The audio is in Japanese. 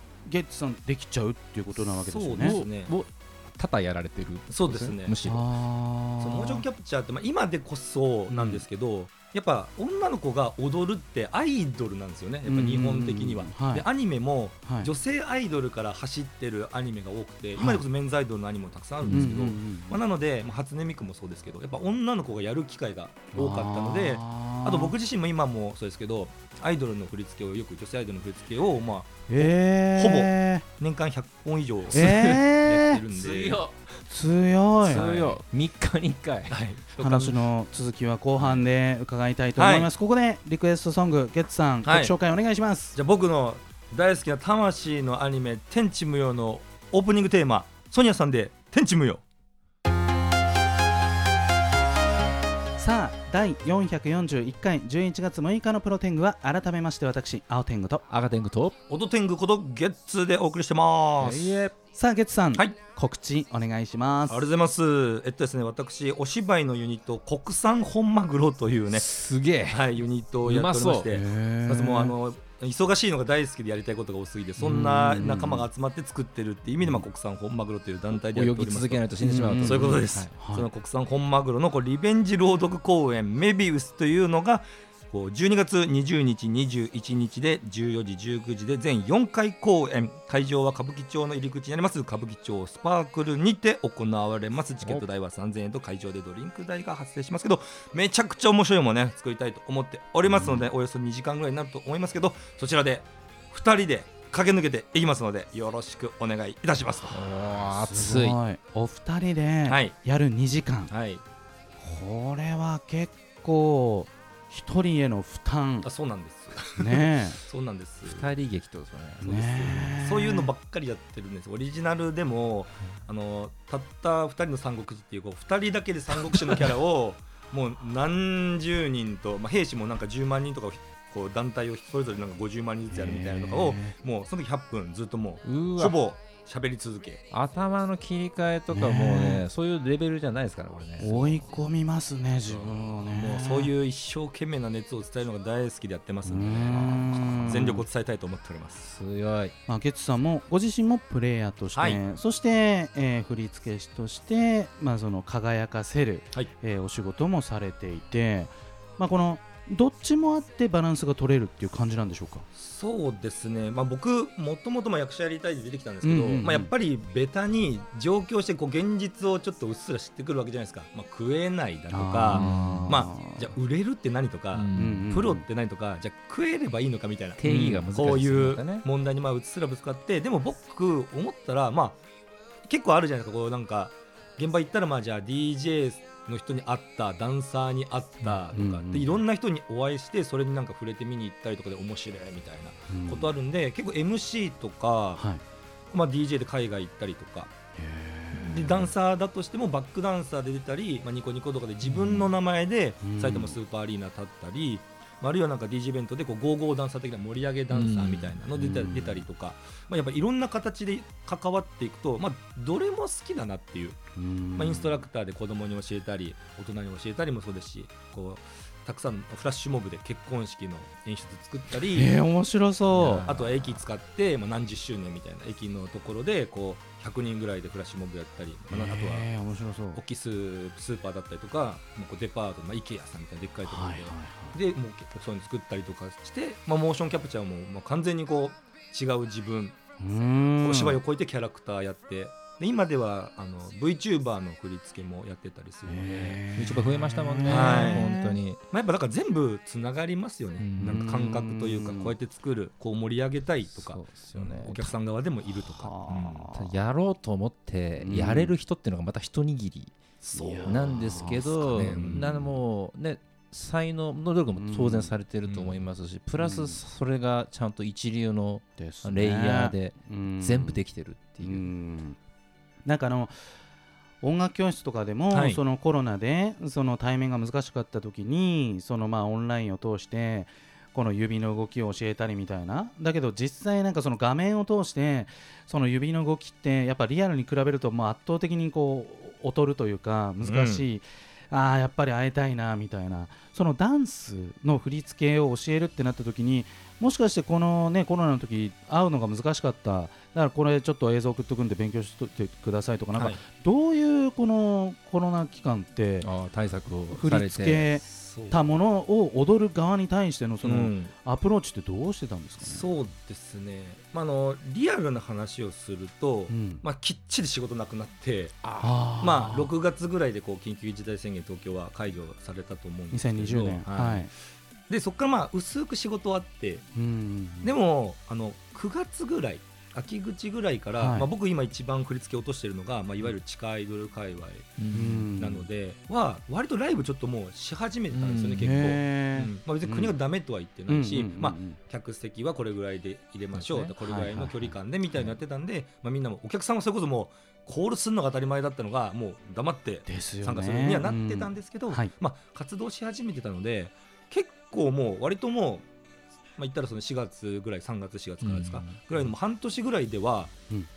ゲッツさんできちゃうっていうことなわけですよね。そうですねを多々やられてるそうですねむしろあーそのモーションキャプチャーって、まあ、今でこそなんですけど、やっぱ女の子が踊るってアイドルなんですよねやっぱ日本的には。うんはいでアニメもはい女性アイドルから走ってるアニメが多くて今でこそメンズアイドルのアニメもたくさんあるんですけど、うんうんうんまあ、なので、まあ、初音ミクもそうですけどやっぱ女の子がやる機会が多かったので。あーあと僕自身も今もそうですけどアイドルの振り付けをよく女性アイドルの振り付けをまあえー、年間100本以上や ってえるんー、で、強い強い3日に1回はい話の続きは後半で伺いたいと思います、ここでリクエストソングゲッツさん、はいご紹介お願いしますじゃあ僕の大好きな魂のアニメ「天地無用」のオープニングテーマソニアさんで「天地無用さあ第441回11月6日のプロテングは改めまして私青天狗と赤天狗と」音天狗ことゲッツーでお送りしてます、さあゲッツさん、はい告知お願いしますありがとうございます。えっとですね、私、お芝居のユニット、国産本マグロというね、すげえはい、ユニットをやっておりまして、まずもうあのの忙しいのが大好きでやりたいことが多すぎてそんな仲間が集まって作ってるっていう意味でまあ国産本マグロという団体でや泳っておぎります続けないと死んでしまうと、うんそういうことです、はいその国産本マグロのこうリベンジ朗読公演メビウスというのがこう12月20日21日で14時19時で全4回公演会場は歌舞伎町の入り口にあります歌舞伎町スパークルにて行われますチケット代は3000円と会場でドリンク代が発生しますけどめちゃくちゃ面白いもんね作りたいと思っておりますので、およそ2時間ぐらいになると思いますけどそちらで2人で駆け抜けていきますのでよろしくお願いいたしますとおー熱いお二人はいでやる2時間、はいこれは結構一人への負担あそうなんですねそうなんです二人劇ってことですよねえそうですねえそういうのばっかりやってるんですオリジナルでもあのたった2人の三国志っていうこう2人だけで三国志のキャラをもう何十人と、まあ、兵士もなんか10万人とかをこう団体をそれぞれなんか50万人ずつやるみたいなのとかをもうその時100分ずっともううーわほぼ喋り続け頭の切り替えとかもうねそういうレベルじゃないですから俺ね追い込みますね自分をねもうそういう一生懸命な熱を伝えるのが大好きでやってますんでうん全力を伝えたいと思っております強いまあ、ゲッツさんもご自身もプレイヤーとして、はいそして、えー振り付け師として、まあ、その輝かせる、はいえーお仕事もされていて、まあ、このどっちもあってバランスが取れるっていう感じなんでしょうかそうですね、まあ、僕もともとも役者やりたいで出てきたんですけど、うんうんうんまあ、やっぱりベタに上京してこう現実をちょっとうっすら知ってくるわけじゃないですか、まあ、食えないだとかーまあじゃあ売れるって何とか、うんプロって何とかじゃあ食えればいいのかみたいな定義が難しいこういですねう問題にまあうっすらぶつかってでも僕思ったらまあ結構あるじゃないですかこうなんか現場行ったらまあじゃあ DJ の人に会ったダンサーに会ったうとんうかんうんでいろんな人にお会いしてそれになんか触れて見に行ったりとかで面白いみたいなことあるんで結構 MC とかはいまあ DJ で海外行ったりとかでダンサーだとしてもバックダンサーで出たり、まあ、ニコニコとかで自分の名前でうん埼玉スーパーアリーナ立ったり、まああるいはなんか DJ イベントでこうゴーゴーダンサー的な盛り上げダンサーみたいなの出た,、うん出たりとか、まあ、やっぱいろんな形で関わっていくと、まあ、どれも好きだなっていう、まあ、インストラククターで子供に教えたり大人に教えたりもそうですしこうたくさんのフラッシュモブで結婚式の演出作ったり。えー、面白そあとは駅使って、まあ、何十周年みたいな駅のところでこう100人ぐらいでフラッシュモブやったり、うまあ、あとはえー面白そう大きいスースーパーだったりとか、まあ、こうデパートの、まあ、IKEA さんみたいなでっかいところはで,、いはいでもう結構そういうの作ったりとかして、まあ、モーションキャプチャーも、まあ、完全にこう違う自分、はいお芝居をく超えてキャラクターやってで今ではあの VTuber の振り付けもやってたりするので、 YouTuber 増えましたもんね、はい本当にまあ、やっぱだから全部つながりますよね、うんなんか感覚というかうんこうやって作るこう盛り上げたいとかそうですよねお客さん側でもいるとか、はただやろうと思ってうんやれる人っていうのがまた一握りそうなんですけど、いやーそうっすかねうんなんでもうね才能の努力も当然されてると思いますし、プラうんスそれがちゃんと一流のですねレイヤーで全部でききてるってういう、んなんかあの音楽教室とかでも、はいそのコロナでその対面が難しかった時にそのまあオンラインを通してこの指の動きを教えたりみたいなだけど実際なんかその画面を通してその指の動きってやっぱリアルに比べるともう圧倒的にこう劣るというか難しい、ああやっぱり会いたいなみたいなそのダンスの振り付けを教えるってなった時にもしかしてこのねコロナの時会うのが難しかっただからこれちょっと映像送っとくんで勉強しといてくださいとかなんかはいどういうこのコロナ期間ってああ対策を振さりれ付てけそうたものを踊る側に対してのそうのんアプローチってどうしてたんですかね、そうですね、まあ、あのリアルな話をすると、うんまあ、きっちり仕事なくなってあーまあ、6月ぐらいでこう緊急事態宣言東京は解除されたと思うんですけど2020年はいはい、でそこからまあ薄く仕事はあってうんでもあの9月ぐらい秋口ぐらいから、はいまあ、僕今一番振り付け落としてるのが、まあ、いわゆる地下アイドル界隈ううんんなので、は割とライブちょっともうし始めてたんですよね、うん結構。へーうんまあ、別に国がダメとは言ってないし、うんうんうんうんまあ、客席はこれぐらいで入れましょう、そうですねこれぐらいの距離感でみたいにやってたんで、まあ、みんなもお客さんはそれこそもうコールするのが当たり前だったのがもう黙ってですよね参加するようにはなってたんですすけど、うんはいまあ、活動し始めてたので結構もう割ともう、まあ、言ったらその4月ぐらい3月4月からですか、うんぐらいのもう半年ぐらいでは、うん